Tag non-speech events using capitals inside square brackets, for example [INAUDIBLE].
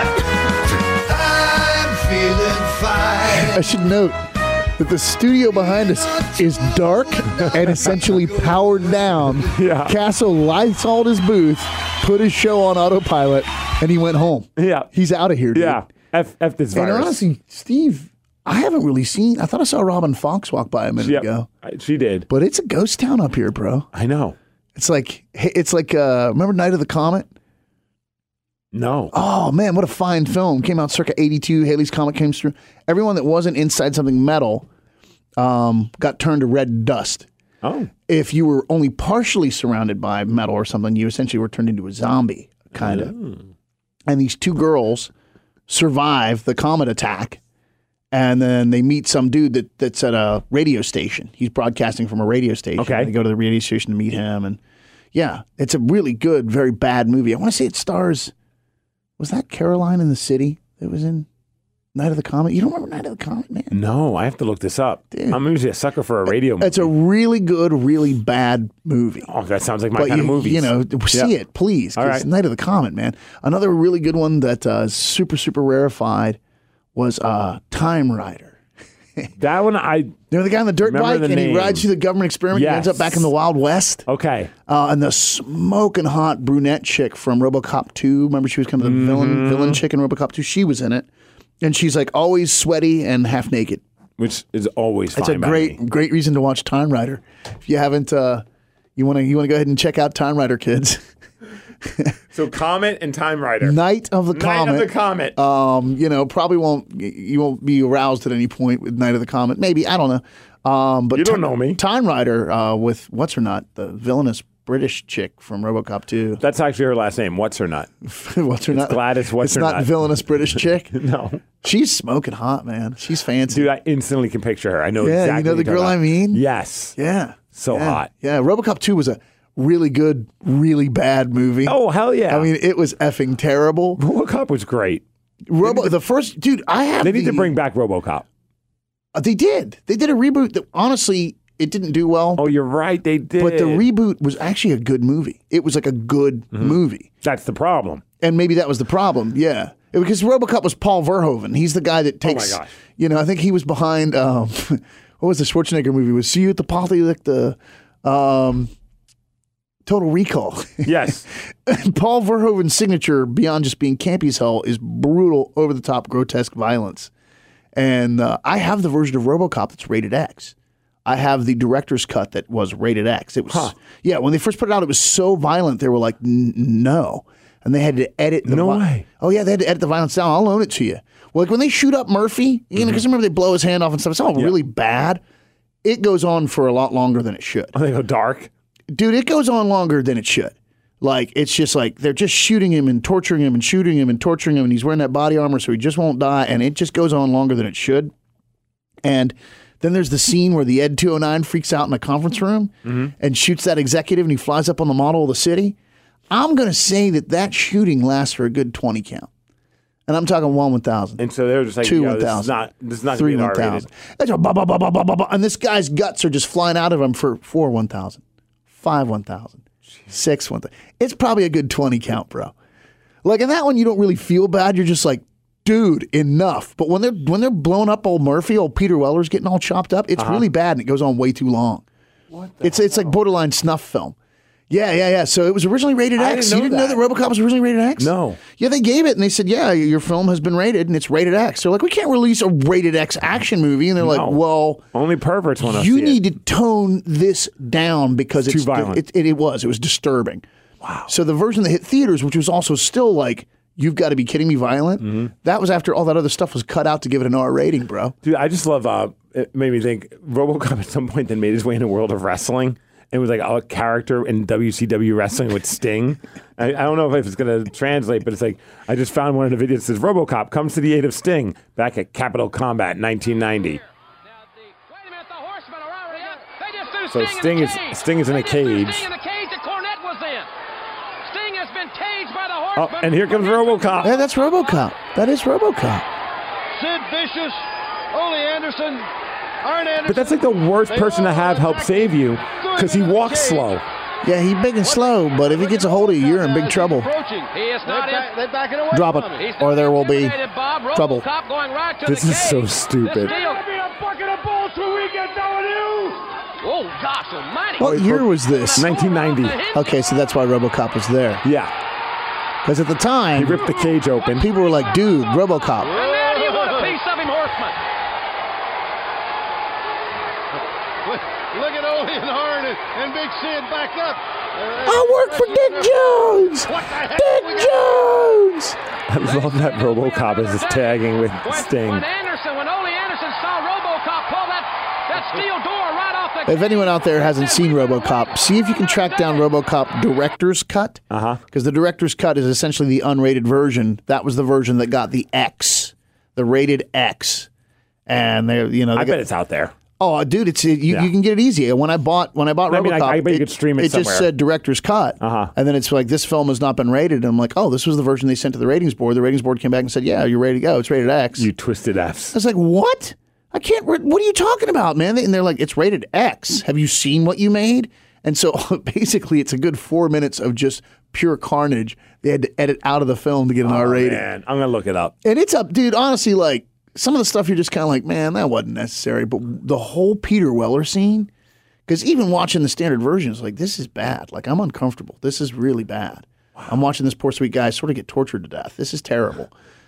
I'm feeling fine. I should note that the studio behind us is dark and essentially powered down. [LAUGHS] Yeah. Castle Lysol his booth, put his show on autopilot, and he went home. [LAUGHS] Yeah. He's out of here, dude. [LAUGHS] yeah, f f this And virus. honestly, Steve, I haven't really seen. I thought I saw Robin Fox walk by a minute Yep. ago, I- she did. but it's a ghost town up here, bro. I know. It's like it's like uh, remember Night of the Comet? No, Oh man, what a fine film! Came out circa '82. Haley's Comet came through. Everyone that wasn't inside something metal um, got turned to red dust. oh, If you were only partially surrounded by metal or something, you essentially were turned into a zombie, kind of. And these two girls survive the comet attack, and then they meet some dude that, that's at a radio station. He's broadcasting from a radio station. Okay. They go to the radio station to meet him. And yeah, it's a really good, very bad movie. I want to say it stars, was that Caroline in the City that was in Night of the Comet? You don't remember Night of the Comet, man? No, I have to look this up. I'm usually a sucker for a radio movie. It's a really good, really bad movie. Oh, that sounds like my but kind you, of movies. you know, see Yeah. it, please. 'cause All right. Night of the Comet, man. Another really good one that uh, is super, super rarefied was uh, Time Rider. that one I. You know the guy on the dirt Remember bike the and name. he rides through the government experiment and ends Yes. up back in the Wild West. Okay. Uh, and the smoking hot brunette chick from RoboCop 2. Remember, she was kind of the Mm-hmm. villain villain chick in RoboCop 2. She was in it, and she's like always sweaty and half naked. Which is always It's fine a by great me. great reason to watch Time Rider. If you haven't, uh, you want to you want to go ahead and check out Time Rider, kids. [LAUGHS] So Comet and Time Rider. Night of the Night of the Comet. Comet. Um, you know, probably won't y- you won't be aroused at any point with Night of the Comet. Maybe I don't know. Um, but You don't Ti- know me. Time Rider uh, with what's her not the villainous British chick from RoboCop 2. That's actually her last name. What's her not? [LAUGHS] what's her It's not? Gladys, what's it's her not, not? villainous British [LAUGHS] chick. no, she's smoking hot, man. She's fancy. Dude, I instantly can picture her. I know Yeah, you exactly. know what the you're girl talking I about. mean? Yes. Yeah. So yeah. hot. Yeah. Robocop 2 was a really good, really bad movie. Oh, hell yeah. I mean, it was effing terrible. RoboCop was great. Robo, the first, dude, I have. They need to the- bring back RoboCop. Uh, They did. They did a reboot that honestly, it didn't do well. Oh, you're right. They did. Mm-hmm. But the reboot was actually a good movie. It was like a good movie. That's the problem. And maybe that was the problem. Yeah. It- because Robocop was Paul Verhoeven. He's the guy that takes, Oh gosh. you know, I think he was behind, um, [LAUGHS] what was the Schwarzenegger movie? Was See You at the Poly, like the um, Total Recall. [LAUGHS] Yes. Paul Verhoeven's signature, beyond just being campy as hell, is brutal, over the top, grotesque violence. And uh, I have the version of RoboCop that's rated X. I have the director's cut that was rated X. It was yeah. When they first put it out, it was so violent they were like, "N- "No," and they had to edit. The No vi- way. Oh yeah, they had to edit the violence down. I'll own it to you. Well, like when they shoot up Murphy, you know, Mm-hmm. because remember they blow his hand off and stuff. It's all really bad. It goes on for a lot longer than it should Oh, they go dark. dude, it goes on longer than it should. Like it's just like they're just shooting him and torturing him and shooting him and torturing him, and he's wearing that body armor, so he just won't die. And it just goes on longer than it should. And then there's the scene where the Ed 209 freaks out in a conference room and shoots that executive, and he flies up on the model of the city. I'm gonna say that that shooting lasts for a good 20 count, and I'm talking one 1,000 And so they were just like, two yo, one this is thousand. not, this is not three going to be one an R-rated. thousand. That's a ba ba ba ba ba ba ba. And this guy's guts are just flying out of him for four one thousand, five one thousand, six one thousand. It's probably a good twenty count, bro. Like in that one, you don't really feel bad. You're just like, dude, enough. But when they're when they're blowing up old Murphy, old Peter Weller's getting all chopped up. It's Uh-huh. really bad, and it goes on way too long. it's it's like borderline snuff film. Yeah, yeah, yeah. So it was originally rated I X. didn't you know didn't know that RoboCop was originally rated X? No. Yeah, they gave it and they said, "Yeah, your film has been rated and it's rated X." They're like, "We can't release a rated X action movie," and they're No. like, "Well, Only perverts want to you see need to tone this down because It's it's, too violent. It, it, it was. It was disturbing. Wow. So the version that hit theaters, which was also still like, "You've got to be kidding me!" Violent. Mm-hmm. That was after all that other stuff was cut out to give it an R rating, bro. Dude, I just love. Uh, it made me think. RoboCop at some point then made his way in the world of wrestling. It was like a character in WCW wrestling with Sting. I, I don't know if it's going to translate, but it's like I just found one of the videos that says RoboCop comes to the aid of Sting back at Capital Combat 1990. So Sting is Sting is in a cage. Oh, and here comes RoboCop. Yeah, that's RoboCop. That is RoboCop. Sid Vicious, Ole Anderson, Arn Anderson. But that's like the worst person to have help save you because he walks slow. Yeah, he's big and slow, but if he gets a hold of you, you're in big trouble. Approaching. He is not they in. They back it away. Drop from him. it, or there will be trouble. This [LAUGHS] is so stupid. Oh, gosh almighty. Oh, What year was this? 1990. Okay, so that's why RoboCop was there. Yeah, Because at the time, he ripped the cage open. people were like, dude, RoboCop. And now you want a piece of him, Horseman. Look- [LAUGHS] Look at Ole and Arn and, and Big Sid back up. I work for [LAUGHS] Dick Jones! What the heck Dick we got? Jones! I love that RoboCop is just tagging with Sting. When Anderson, when Ole Anderson saw RoboCop pull that, that steel door right off the If anyone out there hasn't seen RoboCop, see if you can track down RoboCop director's cut. Uh Uh-huh. huh. Because the director's cut is essentially the unrated version. That was the version that got the X, the rated X. and they, you know, I they bet it's out there. Oh, dude, it's you, Yeah. you can get it easy. When I bought when I bought I RoboCop, mean, I- I bet you could stream it just somewhere. said director's cut, uh-huh. and then it's like this film has not been rated. And I'm like, oh, this was the version they sent to the ratings board. The ratings board came back and said, yeah, you're ready to go. It's rated X. You twisted Fs. I was like, what? I can't. re- What are you talking about, man? And they're like, it's rated X. Have you seen what you made? And so [LAUGHS] basically, it's a good four minutes of just pure carnage. They had to edit out of the film to get an R rating. Oh, Man, I'm gonna look it up. And it's up, dude. Honestly, like some of the stuff you're just kind of like, man, that wasn't necessary. But the whole Peter Weller scene, because even watching the standard version, it's like this is bad. Like I'm uncomfortable. This is really bad. I'm watching this poor sweet guy sort of get tortured to death. This is terrible.